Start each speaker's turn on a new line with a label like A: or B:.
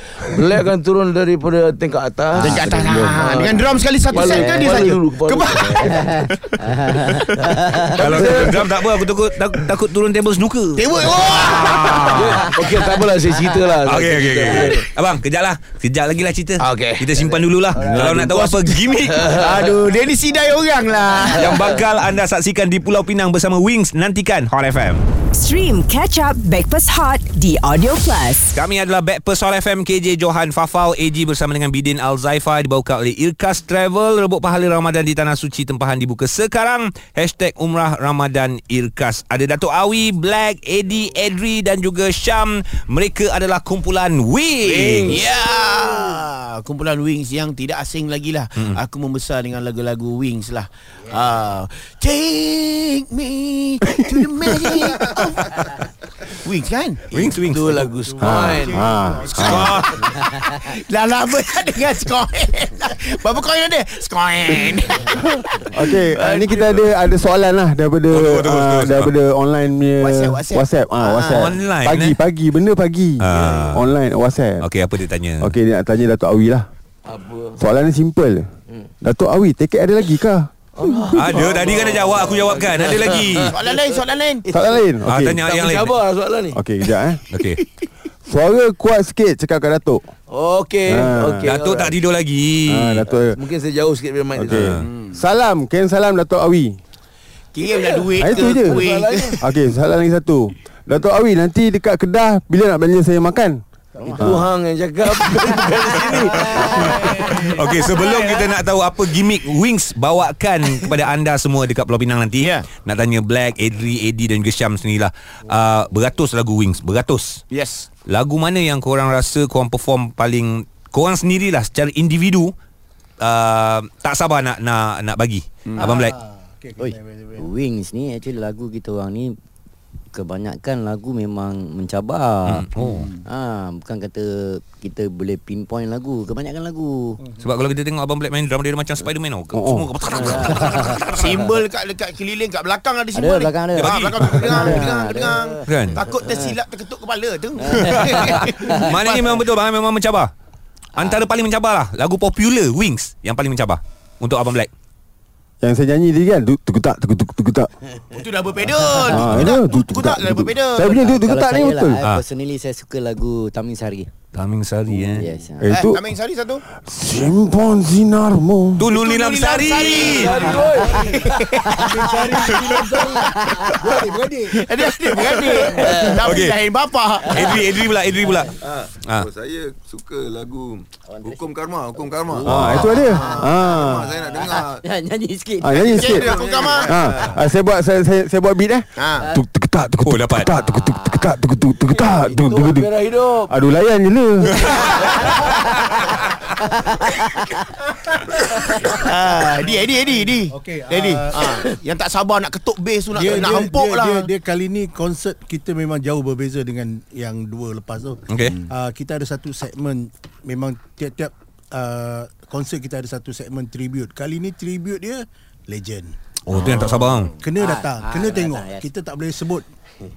A: Black akan turun daripada tingkat atas.
B: Sejak atas ah, Dengan drum sekali satu
A: Kepala-
B: set kan dia
A: kepala
B: saja
A: dulu, kepala
B: Kebal
C: Kalau turun drum tak apa Aku takut tak- Takut turun table snooker
B: Table Wah
A: Ah. Okey tak apalah saya cerita lah.
C: Okey okey okey. Abang kejap lah Kejap lagi lah cerita
A: Okey.
C: Kita simpan dululah Kalau nak tahu apa gimik
B: Aduh Dia ni sidai orang lah
C: Yang bakal anda saksikan di Pulau Pinang bersama Wings Nantikan Hot FM
D: Stream Catch Up Backpass Hot di Audio Plus.
C: Kami adalah Backpers All FM KJ Johan Fafau AG bersama dengan Bidin Al-Zaifah Dibawakan oleh Irkas Travel Rebut pahala Ramadan di Tanah Suci Tempahan dibuka sekarang Hashtag Umrah Ramadan Irkas Ada Datuk Awi, Black, Eddie, Edri dan juga Syam Mereka adalah kumpulan Wings,
B: Ya Kumpulan Wings yang tidak asing lagi lah
C: Hmm.
B: Aku membesar dengan lagu-lagu Wings lah Ah, Take me to the magic of Wings kan?
C: Wings, Wings
A: Itu lagu Spine.
B: Ah.
E: Ha.
B: Dah lama dah dengar skoin Berapa koin ada? Skoin
E: Okey, ah, ni kita ada ada soalan lah daripada ah, daripada online punya
B: WhatsApp, WhatsApp.
E: WhatsApp. Ah,
B: Ah,
E: WhatsApp.
C: online,
E: pagi
C: eh?
E: pagi benda pagi.
C: Ah.
E: Online WhatsApp.
C: Okey apa dia tanya
E: Okey, dia nak tanya Datuk Awi lah.
A: Apa?
E: Soalan ni simple. Datuk Awi, tiket ada lagi kah?
C: Ada tadi kan dah jawab Aku jawabkan Ada lagi
B: Soalan lain, soalan lain
E: Soalan lain.
C: ah,
E: Okey.
C: Tanya yang
A: Tak
C: lain
A: mencabar lah soalan ni.
E: Okey, kejap eh.
C: Okey
E: Suara kuat sikit cakap kat Datuk.
A: Okey.
E: Ah.
A: Okey.
C: Datuk tak
A: alright.
C: tidur lagi
E: Ah, Datuk.
A: Mungkin saya jauh sikit dari mic
E: Okey.
B: Ah.
A: tu.
E: Salam, ken salam Datuk Awi.
B: Kirimlah lah duit
E: Ah,
B: ke
E: itu je.
B: Kuih ke
E: Okey, soalan lagi satu. Datuk Awi, nanti dekat Kedah bila nak belanja saya makan?
A: Itu hang yang cakap Bukan sini
C: Okey, sebelum kita nak tahu apa gimmick Wings bawakan kepada anda semua dekat Pulau Pinang nanti.
B: Ya.
C: Nak tanya Black, Edri, Edi dan juga Syam sendirilah. Uh, beratus lagu Wings, beratus.
B: Yes
C: Lagu mana yang korang rasa korang perform paling korang sendirilah secara individu uh, tak sabar nak nak nak bagi. Hmm. Abang Black.
F: Okay, okay,
G: Oi,
F: baik, baik, baik.
G: Wings ni actually lagu kita orang ni kebanyakan lagu memang mencabar. Hmm.
C: Oh.
G: Ha, bukan kata kita boleh pinpoint lagu, kebanyakan lagu.
C: Sebab kalau kita tengok Abang Black main drum dia macam Spiderman tau. Oh, Semua
B: Simbol kat dekat keliling kat belakang ada simbol.
G: Ada, belakang ada.
B: Dia
C: Dia
B: bagi. belakang kedengang, kedengang, kedengang.
C: Kan?
B: Takut tersilap terketuk kepala tu.
C: Maknanya memang betul bang memang mencabar. Antara paling mencabar lah Lagu popular Wings Yang paling mencabar Untuk Abang Black
E: Yang saya nyanyi tadi kan tu- Tukutak tukutuk tukutak
B: Itu Oh, dah berpedal.
E: Ah, ya,
B: Aku tak,
E: tu-
B: aku
E: tukutak.
B: tak dah berpedal.
E: Saya punya tu
G: Kalau
E: tukutak ni
G: saya
E: betul
G: Lah,
C: Ah.
G: ha. Personally saya suka lagu Taming Sari.
C: Taming Sari eh
G: Yes. Ha.
E: Eh
B: Eh,
E: tu
B: Aming Sari satu.
E: Simpan sinarmu
C: Tu Nuli Lamsari
A: Lari boy
B: Ada ada berani. Tapi
C: Okey.
B: lain bapa.
E: Eh,
C: Edri Edri pula Edri pula
H: Ha.
C: Ah.
H: Oh, saya suka lagu Hukum Karma, Hukum Karma.
C: Oh.
E: Ah, itu ada. Ah.
H: Ah, saya nak dengar.
G: Nyanyi sikit.
E: Ah, nyanyi sikit.
B: Okey, Hukum Karma.
E: Ah, ah, saya buat saya saya, saya buat beat eh.
B: Ha.
E: Tuk tuk tak tuk
C: Oh,
E: tuk
C: dapat.
E: tak tuk tuk tuk tak tuk tuk tuk tak tuk tuk tuk.
A: Merah hidup
E: Aduh layan je lah
B: Ah, Di, Di, Di, Di.
F: Okey, ah,
B: Di. Yang tak sabar nak ketuk bass tu nak
F: Dia,
B: nak
F: dia,
B: hempuk
F: dia,
B: lah.
F: dia, dia kali ni konsert kita memang jauh berbeza dengan yang dua lepas tu.
C: Okey.
F: Uh, kita ada satu segmen memang tiap-tiap uh, konsert kita ada satu segmen tribute. Kali ni tribute dia legend.
C: Oh tu yang tak sabar bang
F: Kena datang,
G: ah,
F: kena
G: kena
F: tengok.
G: datang, yes.
F: Kita tak boleh sebut.